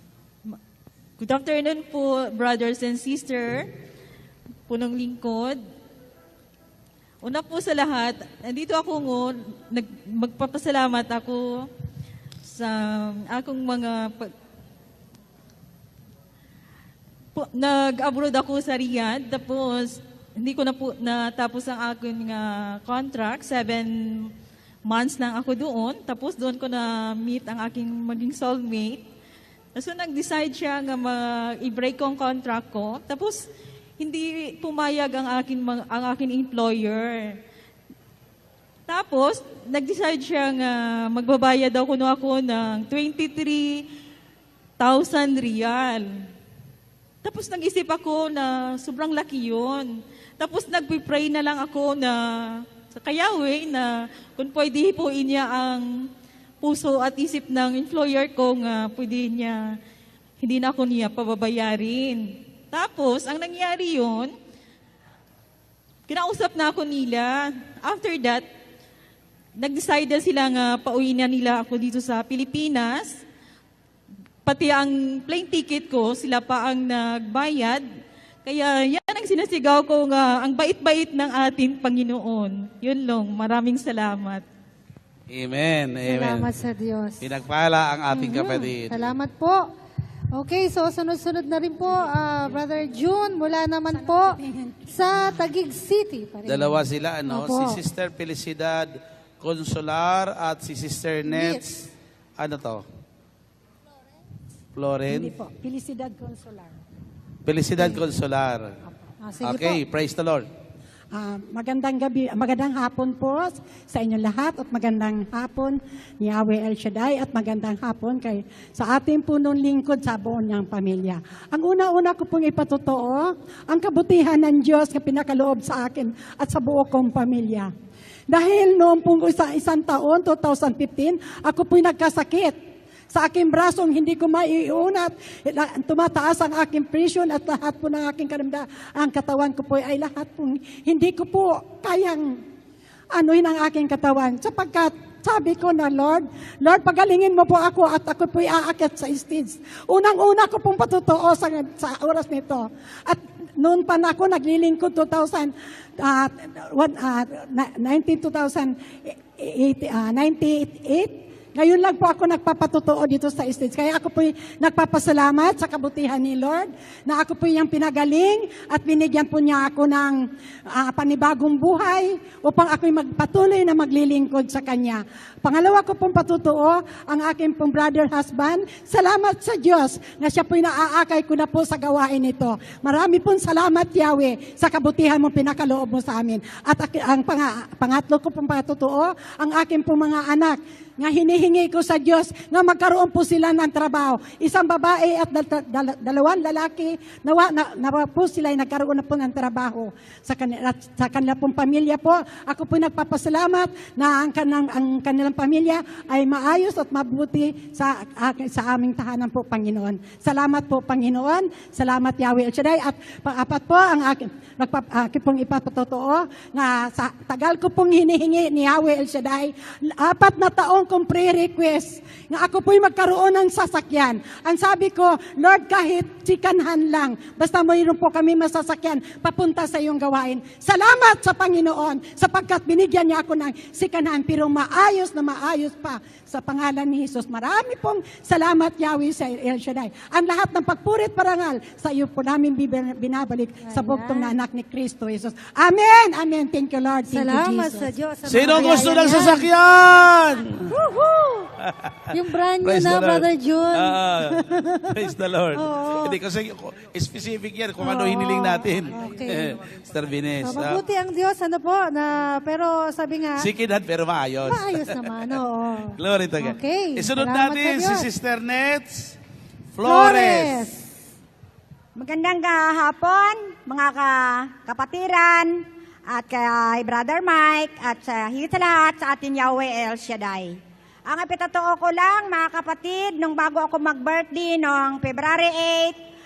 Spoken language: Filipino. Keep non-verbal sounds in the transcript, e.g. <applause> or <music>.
Good afternoon po, brothers and sister, punong lingkod. Una po sa lahat, nandito ako ngon, magpapasalamat ako sa akong mga nag-abroad ako sa Riyadh, tapos hindi ko na po natapos ang aking uh, contract, seven months lang ako doon, tapos doon ko na meet ang aking maging soulmate. So nag-decide siya nga mag- i-break ang contract ko. Tapos hindi pumayag ang akin ang akin employer. Tapos nag-decide siya nga magbabayad daw kuno ako ng 23,000 rial. Tapos nag-isip ako na sobrang laki yun. Tapos nagpipray na lang ako na sa Kayawe na kung pwede po niya ang puso at isip ng employer ko nga pwede niya, hindi na ako niya pababayarin. Tapos, ang nangyari yun, kinausap na ako nila. After that, nag-decide na sila nga pauwi na nila ako dito sa Pilipinas. Pati ang plane ticket ko, sila pa ang nagbayad. Kaya yan ang sinasigaw ko nga, ang bait-bait ng ating Panginoon. Yun lang, maraming salamat. Amen. Amen. Salamat sa Diyos. Pinagpala ang ating Mhm. kapatid. Salamat po. Okay, so sunod-sunod na rin po, ah, Brother June, mula naman po sa Taguig City. pa rin. Dalawa sila, ano? Opo. Si Sister Felicidad Consolar at si Sister Nets. Ano to? Floren? Hindi po, Felicidad Consular. Felicidad Consolar. Ah, sige Okay, po. praise the Lord. Ah, magandang gabi, magandang hapon po sa inyo lahat at magandang hapon ni Yahweh El Shaddai at magandang hapon kay sa ating punong lingkod sa buong niyang pamilya. Ang una-una ko pong ipatotoo, ang kabutihan ng Diyos na pinakaloob sa akin at sa buo kong pamilya. Dahil noong pong isa, isang taon, 2015, ako po'y nagkasakit. Sa aking brasong hindi ko maiunat. Tumataas ang aking presyon at lahat po ng aking karamda. Ang katawan ko po ay lahat po. Hindi ko po kayang anuhin ang aking katawan. Sapagkat sabi ko na, Lord, Lord, pagalingin mo po ako at ako po'y aakyat sa stage. Unang-una ko pong patutuo sa, sa oras nito. At noon pa na ako naglilingkod 2000, uh, one, uh, 19, 2008, uh, 98, ngayon lang po ako nagpapatotoo dito sa stage. Kaya ako po'y nagpapasalamat sa kabutihan ni Lord na ako po'y niyang pinagaling at binigyan po niya ako ng ah, panibagong buhay upang ako'y magpatuloy na maglilingkod sa Kanya. Pangalawa ko pong patutuo, ang aking pong brother husband, salamat sa Diyos na siya po'y naaakay ko na po sa gawain ito. Marami pong salamat, Yahweh, sa kabutihan mo pinakaloob mo sa amin. At ang pang- pangatlo ko pong patutuo, ang aking pong mga anak, nga hinihingi ko sa Diyos nga magkaroon po sila ng trabaho. Isang babae at dal- dal- dalawang lalaki, nawa, na, nawa po sila ay nagkaroon na po ng trabaho sa, kanila, sa kanila pong pamilya po. Ako po nagpapasalamat na ang, kanang, ang kanilang pamilya ay maayos at mabuti sa, ak- sa aming tahanan po, Panginoon. Salamat po, Panginoon. Salamat, Yahweh El Shaddai. At pang-apat po, ang akin, nagpa, akin pong ipapatotoo nga sa tagal ko pong hinihingi ni Yahweh El Shaddai, apat na taong kong pre-request nga ako po'y magkaroon ng sasakyan. Ang sabi ko, Lord, kahit chikanhan lang, basta mayroon po kami masasakyan, papunta sa iyong gawain. Salamat sa Panginoon, sapagkat binigyan niya ako ng sikanhan, pero maayos na maayos pa sa pangalan ni Jesus. Marami pong salamat, Yahweh, sa El Shaddai. Ang lahat ng pagpurit parangal, sa iyo po namin binabalik sa bugtong na anak ni Kristo Jesus. Amen! Amen! Thank you, Lord. Thank Salamat you, Jesus. sa Diyos. sa Sino gusto ng sasakyan? Woohoo! Yung brand new Praise na, the Lord. Brother June. Ah, praise the Lord. <laughs> Oo. Hindi kasi specific yan kung ano hiniling natin. Okay. <laughs> Star Vines. So, mabuti ang Diyos, ano po, na, pero sabi nga, Sikinhan pero maayos. maayos naman, oo. <laughs> Glory to God. Okay. Isunod Salamat natin sa si Diyos. Sister Nets Flores. Magandang ah, hapon, mga ka kapatiran, at kay Brother Mike, at sa higit sa lahat sa atin Yahweh El Shaddai. Ang ipitotoo ko lang, mga kapatid, nung bago ako mag-birthday noong February